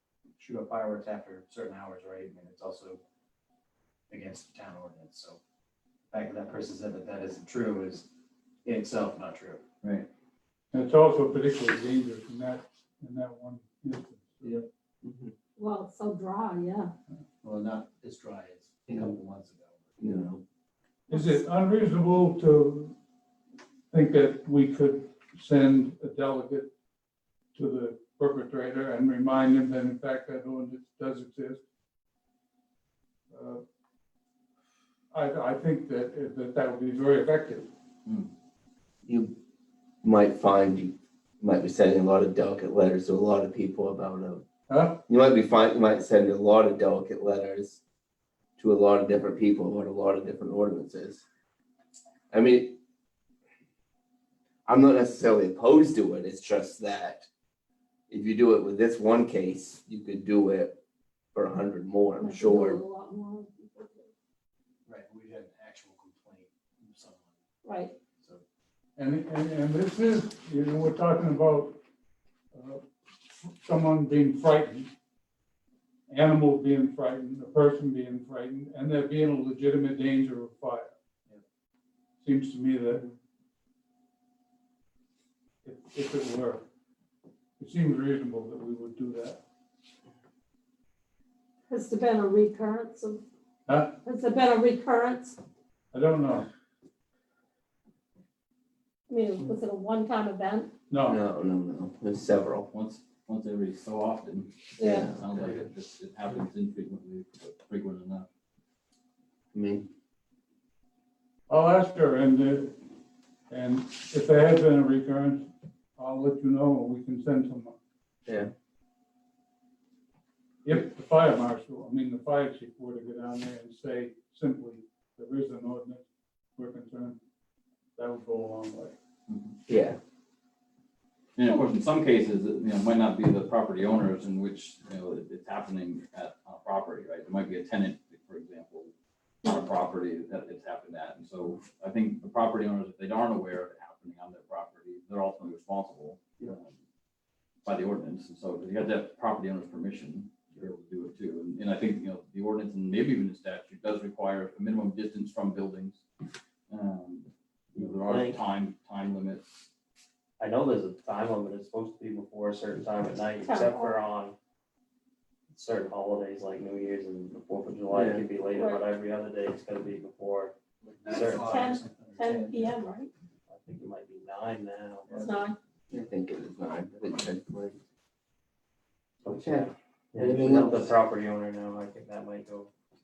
shoot up fireworks after certain hours, right? And it's also against the town ordinance, so the fact that that person said that that isn't true is in itself not true. And it's also particularly dangerous in that, in that one instance. Well, it's so dry, yeah. Well, not as dry as a couple months ago. you know, Is it unreasonable to think that we could send a delegate to the perpetrator and remind him that in fact that ordinance does exist? Uh, I, I think that, that that would be very effective. you might find you might be sending a lot of delicate letters to a lot of people about them. Huh? You might be find you might send a lot of delicate letters to a lot of different people about a lot of different ordinances. I mean, I'm not necessarily opposed to it. It's just that if you do it with this one case, you could do it for a hundred more. I'm Like, a sure. lot more. Right, we had an actual complaint from someone, Right, so. And, and, and this is, you know, we're talking about uh, someone being frightened, animals being frightened, a person being frightened, and there being a legitimate danger of fire. Seems to me that if, if it were, it seems reasonable that we would do that. has there been a recurrence of, Huh? has there been a recurrence? I don't know, I mean, was it a one-time event? no, No, no, no. There's several. Once, once every so often, Yeah. it sounds like it just, it happens infrequently, but frequent enough. I mean, I'll ask her, and, uh, and if there has been a recurrence, I'll let you know, and we can send someone. yeah. If the fire marshal, I mean, the fire chief were to go down there and say simply, there is an ordinance, we're concerned, that would go a long way. Yeah. And of course, in some cases, it, you know, might not be the property owners in which, you know, it- it's happening at, on a property, right? It might be a tenant, for example, on a property that it's happened at. And so I think the property owners, if they aren't aware of it happening on their property, they're ultimately responsible um, by the ordinance. And so you have to have property owner's permission to be able to do it too. And, and I think, you know, the ordinance and maybe even the statute does require a minimum distance from buildings. Um, You know, there are Right. time, time limits. I know there's a time limit, it's supposed to be before a certain time at night, Town except for on certain holidays like New Year's and the Fourth of July, it could be later, but every other day it's gonna be before. Sir. Ten P M, right? I think it might be nine now. It's but- nine. I think it was nine. I think Ted played. but Yeah. Yeah, if Anything you let the else? property owner know, I think that might go,